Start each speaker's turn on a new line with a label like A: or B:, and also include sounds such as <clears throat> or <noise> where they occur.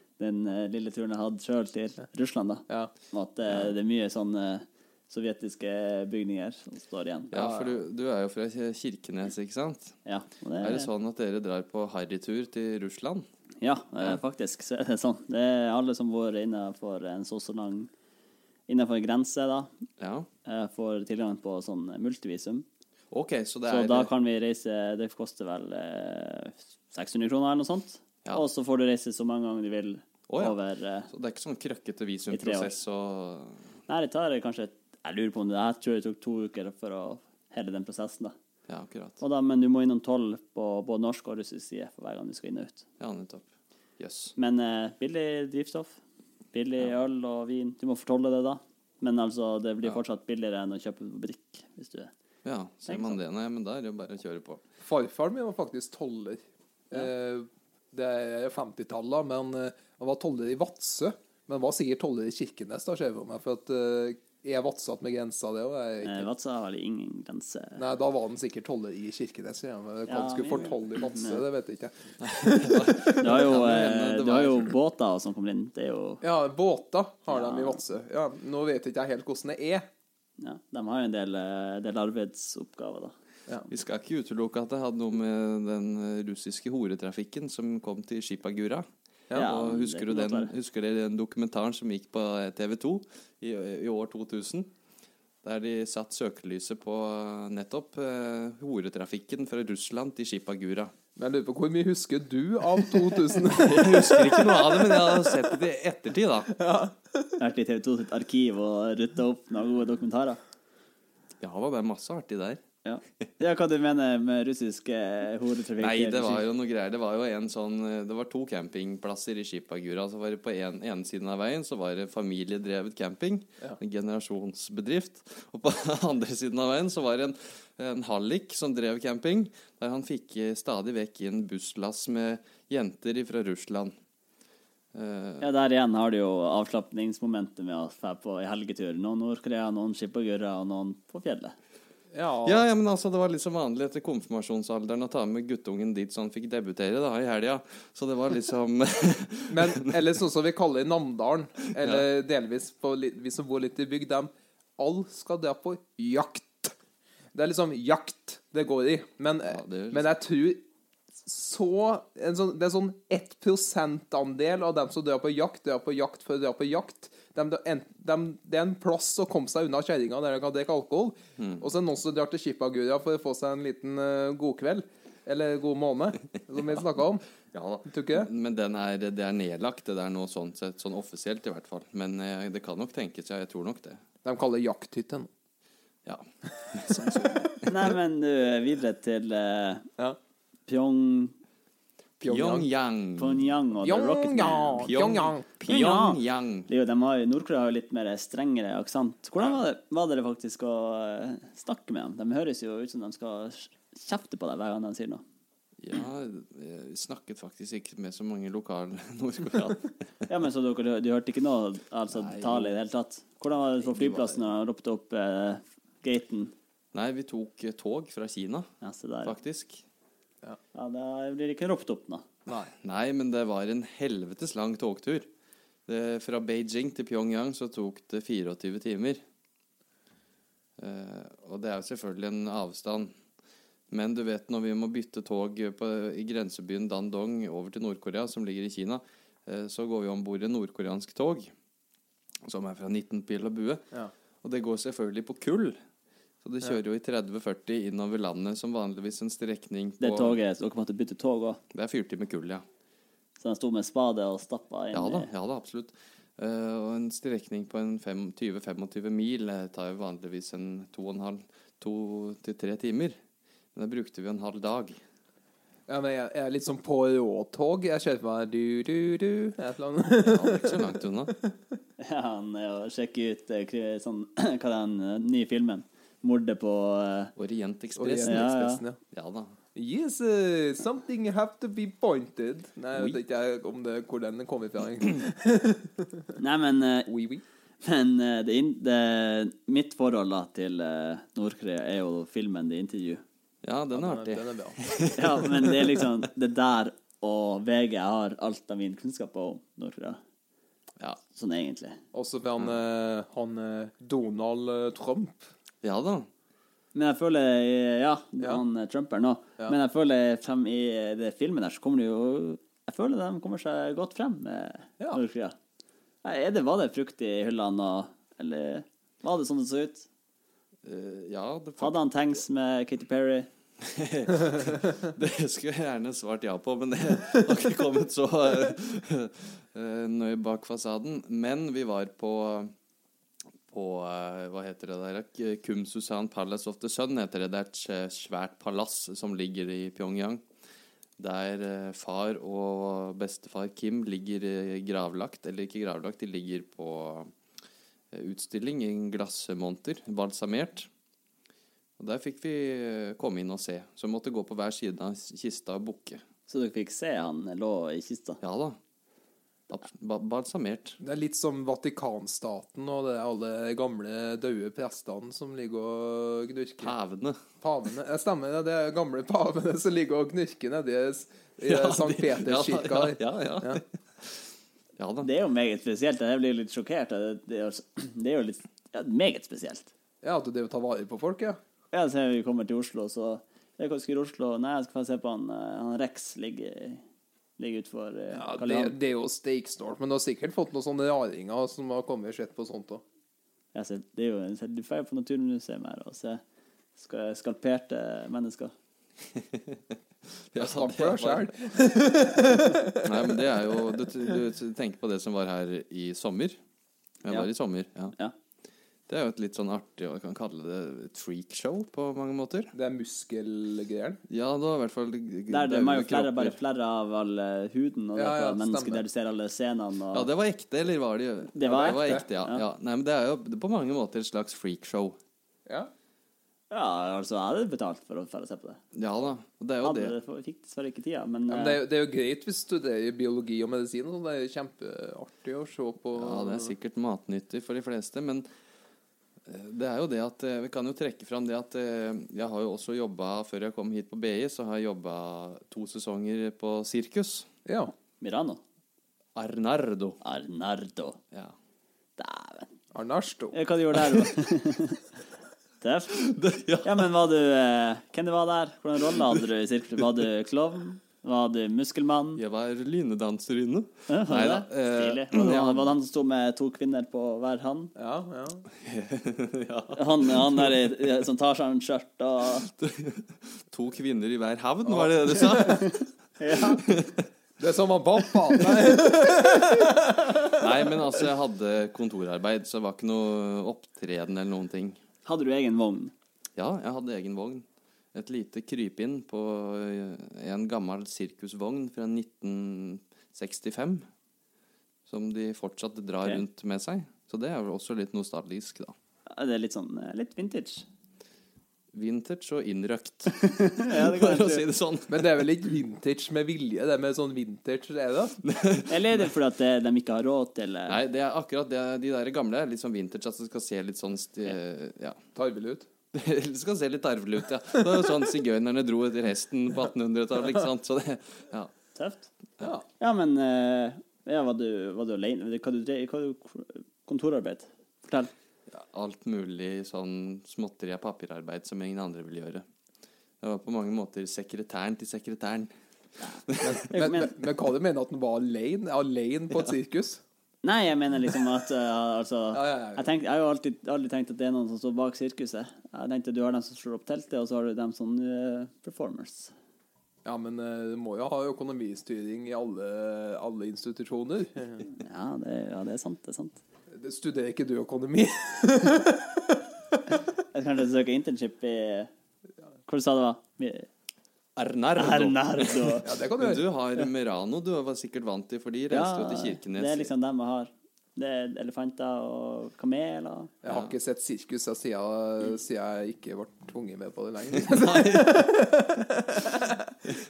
A: den eh, lille turen jeg hadde sjøl til Russland, da.
B: Ja.
A: Om At eh, det er mye sånne sovjetiske bygninger som står igjen.
C: Ja, for du, du er jo fra Ki- Kirkenes, ikke sant?
A: Ja, og
C: Er det sånn at dere drar på harrytur til Russland?
A: Ja, eh, faktisk så er det sånn. Det er alle som bor innenfor en så så lang Innenfor en grense, da,
C: Ja.
A: eh, får tilgang på sånn multivisum.
C: Ok, så det
A: Så
C: er
A: da kan vi reise Det koster vel eh, 600 kroner eller noe sånt.
C: Ja.
A: Og så får du reise så mange ganger du vil
C: Å, ja.
A: over eh,
C: så det er ikke sånn krøkkete
A: I tre år.
C: visumprosess og
A: Nei, det tar kanskje Jeg lurer på om det jeg tror det tok to uker for å hele den prosessen, da.
C: Ja, akkurat.
A: Og da men du må innom toll på både norsk og russisk side for hver gang du skal inn og ut.
C: Ja, nettopp. Jøss. Yes.
A: Men eh, billig drivstoff. Billig øl og vin. Du må fortolle det, da. Men altså, det blir fortsatt billigere enn å kjøpe på butikk. Hvis du
C: Ja, ser
A: Tenk
C: man det. Nei, men da er det jo bare å kjøre på.
B: Farfaren min var faktisk toller. Eh, Det er 50-tallet, men eh, han var toller i Vadsø. Men var sikkert toller i Kirkenes, da, ser jeg for meg. For at eh, jeg er vadssatt med grensa, det og jeg er
A: eh,
B: ikke
A: Vadsø har vel ingen grense.
B: Nei, da var han sikkert toller i Kirkenes. Ja, men hva
A: Ja,
B: han skulle
A: men-
B: fortolle i Vadsø, det vet jeg ikke.
A: Du har jo,
C: Ja, men,
A: eh,
C: det
A: du har
C: var-
A: jo båter som kommer inn. Det er jo
B: Ja, båter har
A: Ja.
B: de i Vadsø. Ja, nå vet ikke jeg helt hvordan det er.
A: Ja, de har jo en del, eh, del arbeidsoppgaver, da.
C: Vi skal ikke utelukke at det hadde noe med den eh, russiske horetrafikken som kom til Shipagura.
A: Ja,
C: og
A: det
C: husker,
A: kan
C: du
A: godt
C: den,
A: være.
C: husker dere den dokumentaren som gikk på TV 2 i, i år 2000? Der de satt søkelyset på eh, nettopp eh, horetrafikken fra Russland til Shipagura.
B: Men jeg lurer på hvor mye husker du av 2000?
A: <laughs>
C: Jeg husker ikke noe av det, men jeg har sett det i ettertid, da.
A: Vært i TV 2 sitt arkiv og rutta opp noen gode dokumentarer.
C: Ja, det var masse artig der.
A: Ja, ja hva du mener med eh, russiske horetrafikk?
C: Nei, det var jo noe greier. Det var jo en sånn eh, Det var to campingplasser i Skipagura. Så var det på en, ene siden av veien så var det familiedrevet camping. En generasjonsbedrift. Og på <laughs> andre siden av veien så var det en, en hallik som drev camping. Der han fikk eh, stadig vekk inn busslass med jenter fra Russland. Eh,
A: Ja, Der igjen har du jo avslapningsmomentet med å dra på en helgetur. Noen Nord-Korea, noen Skipagurra og noen på fjellet.
B: Ja,
C: Ja, ja, men altså, det var liksom vanlig etter konfirmasjonsalderen å ta med guttungen dit så han fikk debutere da i helga. Så det var liksom <laughs>
B: Men eller sånn som vi kaller i Namdalen, eller delvis på, li- vi som bor litt i bygd, dem alle skal dra på jakt. Det er liksom jakt det går i. Men,
C: Ja, det er-
B: men jeg tror så en sånn, Det er sånn 1 %-andel av dem som drar på jakt, drar på jakt for å dra på jakt. dem- de- en- dem- det er en plass å komme seg unna kjerringa der de kan drikke alkohol.
C: Hmm.
B: Og så er det noen som drar til Chipagura for å få seg en liten eh, god godkveld. Eller god måned, som
C: <laughs>
B: vi snakka om.
C: Ja da.
B: Tror ikke det?
C: Men den er, det er nedlagt, det der nå sånn sett. Sånn offisielt, i hvert fall. Men eh, det kan nok tenkes, ja. Jeg tror nok det.
B: De kaller jakthytten.
C: Ja.
A: Nei, men nå eh, videre til eh,
B: Ja.
A: Pyong,
B: Pyongyang.
C: Pyongyang.
A: Pyongyang og The Rocket Man.
B: Pyongyang. Pyongyang.
C: Pyongyang.
A: Det er jo- De har, jo- Nord-Korea har jo litt mer strengere aksent. Hvordan var det, var det faktisk å eh, snakke med dem? De høres jo ut som de skal kjefte på deg hver gang de sier noe.
C: Ja, jeg snakket faktisk ikke med så mange lokale <laughs> nordkoreanere.
A: Ja, men så dere, du hørte ikke noe altså,
C: Nei.
A: tale i det hele tatt? Hvordan var det på flyplassen da de ropte opp eh, gaten?
C: Nei, vi tok eh, tog fra Kina,
A: Ja, se der.
C: faktisk.
A: Ja, da blir det ikke ropt opp nå.
C: Nei, men det var en helvetes lang togtur. Det, fra Beijing til Pyongyang så tok det 24 timer. Eh, og det er jo selvfølgelig en avstand. Men du vet når vi må bytte tog på, i grensebyen Dandong over til Nord-Korea, som ligger i Kina, eh, så går vi om bord i nordkoreansk tog, som er fra 19 pil og bue.
B: Ja.
C: Og det går selvfølgelig på kull. Så det kjører jo i 30-40 innover landet, som vanligvis en strekning på
A: Det toget, Dere måtte bytte tog òg.
C: Det er fyrt i med kull, ja.
A: Så de sto med spade og stappa inn
C: Ja da,
A: i
C: ja da, absolutt. Eh, og en strekning på en fem- 20-25 mil eh, tar jo vanligvis en to og en halv- to til tre timer. Men da brukte vi en halv dag.
B: Ja, men jeg, jeg er litt sånn på råtog. Jeg kjører på meg du, du, du. Et eller annet.
C: <laughs> Ja, det er ikke så langt unna.
A: ja, <laughs> han er jo- sjekker ut eh, kri- sånn, <clears throat> hva er den eh, nye filmen? Mordet på eh,
C: Orientekspressen.
A: Ja, ja.
B: Orientekspressen, ja.
C: Ja da.
B: Yes, uh, something have to be pointed. Nei, jeg vet ikke jeg om det, hvor den kommer fra. egentlig.
A: Nei, men, eh, <clears throat>
B: Oui, oui.
A: men eh, det, inn- det, mitt forhold da til eh, Nord-Korea er jo filmen The Interview.
C: Ja, den er artig.
B: Den er bra.
A: <laughs> Ja, men det er liksom det der og VG jeg har alt av min kunnskap om Nord-Korea.
C: Ja,
A: Sånn egentlig.
B: Også fra han, eh, han eh, Donald eh, Trump.
C: ja da.
A: Men jeg føler Ja,
B: Ja.
A: han eh, Trump er nå.
B: Ja.
A: Men jeg føler frem i eh, det filmen der, så kommer det jo Jeg føler de kommer seg godt frem med
B: Ja.
A: Nord-Korea. Nei, Er det, var det frukt i hyllene og Eller var det sånn det så ut?
C: Eh, ja, det,
A: Hadde han tanks med Katy Perry?
C: det skulle jeg gjerne svart ja på, men det har ikke kommet så eh, eh, nøye bak fasaden. Men vi var på på eh, hva heter det der? Kumsusan Palace of the Sun heter det. Det er et sj- svært palass som ligger i Pyongyang. Der eh, far og bestefar Kim ligger eh, gravlagt, eller ikke gravlagt, de ligger på eh, utstilling i en glassmonter, balsamert. Og der fikk vi eh, komme inn og se. Så vi måtte gå på hver side av s- kista og bukke.
A: Så dere fikk se han lå i kista?
C: Ja da. Ab- ba- Balsamert.
B: Det er litt som Vatikanstaten og det er alle gamle døde prestene som ligger og gnurker.
C: Pævene.
B: Pavene. Jeg stemmer, det, det er gamle pavene som ligger og gnurker nedi i
C: Ja,
B: Sankt
C: de- ja da,
B: Peterskirka. der.
C: Ja, ja, ja.
B: Ja.
C: Ja da.
A: Det er jo meget spesielt. Jeg blir litt sjokkert. Det, det, er jo- <clears throat> det er jo litt ja, meget spesielt.
B: Ja, at du driver og tar vare på folk, ja.
A: Ja, så vi kommer til Oslo, så Jeg skal til Oslo Nei, jeg skal få se på han, eh, han Rex ligger, ligger utenfor eh,
B: Ja,
A: Karl
B: det,
A: Johan.
B: det er jo steiksnålt, men du har sikkert fått noen sånne raringer som har kommet og sett på sånt òg.
A: Ja, så det er jo en Du drar på Naturmuseet her og ser ska- skalperte mennesker.
C: Ja,
B: Jeg snakker for deg
C: det var-
B: selv.
C: Nei, men det er jo du, du tenker på det som var her i sommer. Jeg
A: Ja.
C: var i sommer, ja.
A: Ja.
C: Det er jo et litt sånn artig, og jeg kan kalle det et freakshow på mange måter.
B: Det er muskelgreier.
C: Ja, det var i hvert fall
A: Der
C: Der
A: de har jo flere, bare flere av all eh, huden og
B: Ja,
A: dette
B: ja,
A: mennesket
B: stemmer.
A: der du ser alle scenene og
C: Ja, det var ekte, eller var det
A: Det var
C: ja, det var
A: ekte.
C: ekte ja.
A: Ja.
C: ja. Nei, men det er jo på mange måter et slags freakshow.
B: Ja.
A: Ja, altså, jeg hadde betalt for å dra og se på det.
C: Ja da. og Det er jo
A: Hadde
C: det.
A: det, for- fikk dessverre ikke tida, men,
B: Ja, men det,
A: det,
B: er jo, det er jo greit hvis du studerer biologi og medisin. og sånn. Det er jo kjempeartig å se på.
C: Ja, det er sikkert matnyttig for de fleste, men eh, det er jo det at eh, Vi kan jo trekke fram det at eh, jeg har jo også jobba Før jeg kom hit på BI, så har jeg jobba to sesonger på sirkus.
B: Ja.
A: eh, Mirano.
C: Arnardo.
A: Arnardo.
C: Ja. <laughs>
A: Dæven.
B: Arnarsto.
A: Eh, Hva du gjorde der? da? <laughs> Tøft. Ja, men var du eh, Hvem det var der? Hvilken rolle hadde du i sirkelen? Var du klovn? Var du muskelmann?
C: Jeg var linedanserinne.
A: Ja, var
C: Neida,
A: det?
C: eh,
A: Stilig. Var det han, var det han som sto med to kvinner på hver hand?
B: Ja, ja.
C: <laughs> ja.
A: Han, han der i, som tar seg en skjørt og
C: <laughs> To kvinner i hver havn, var det det du sa? <laughs>
A: ja.
B: Det er som han pappa. Nei.
C: Nei, men altså, jeg hadde kontorarbeid, så det var ikke noe opptreden eller noen ting.
A: Hadde du egen vogn?
C: Ja, jeg hadde egen vogn. Et lite krypinn på eh, en gammel sirkusvogn fra 1965. Som de fortsatt drar
A: Ok.
C: rundt med seg. Så det er vel også litt nostalgisk, da.
A: Ja, Det er litt sånn eh, litt vintage.
C: Vintage og innrøkt,
A: <laughs> Ja, <laughs> det
C: <laughs> for
A: kan
C: å
A: jeg
C: si
A: tro.
C: det sånn.
B: Men det er vel ikke vintage med vilje, det med sånn vintage, er det?
A: Eller er det fordi at eh, de ikke har råd til eh,
C: Nei, det er akkurat det, de der gamle. er Litt sånn vintage, at det skal se litt sånn sti, Ja. <laughs>
B: Tarvel ut.
C: Det skal se litt arvelig ut, ja. Det er jo sånn sigøynerne dro etter hesten på 1800-tallet, ikke sant. Så det, ja.
A: tøft?
B: Ja.
A: Ja, men eh, ja, var, du, var du alene? Hva du drev hva du Kontorarbeid? Fortell.
C: Ja, alt mulig sånn småtteri av papirarbeid som ingen andre vil gjøre. Jeg var på mange måter sekretæren til sekretæren.
A: Jeg
B: Men, men,
A: mener-
B: men hva du mener at han var alene? Alene på et sirkus?
A: Nei, jeg mener liksom at eh, altså,
B: Ja, ja, ja.
A: Jeg, tenk- jeg har jo alltid, alltid tenkt at det er noen som står bak sirkuset. Jeg tenkte Du har dem som slår opp teltet, og så har du dem som eh, performers.
B: Ja, men eh, du må jo ha økonomistyring i alle, alle
A: <laughs>
B: institusjoner.
A: Ja det, ja, det er sant. det er sant
B: Det- Studerer ikke du økonomi? <laughs>
A: Jeg skal kanskje søke internship i Hvor sa du det var? Mi-
C: Arnardo.
A: Hernardo.
B: Ja, det kan du
C: Men
B: gjøre.
C: du har Merano, du var sikkert vant til, for de reiste jo til Kirkenes.
A: det er
C: <laughs>
A: liksom dem jeg har. Det er elefanter og kameler.
B: Jeg har ikke sett sirkus jeg siden,
A: Mm.
B: siden jeg ikke ble tvunget med på det lenger. <laughs>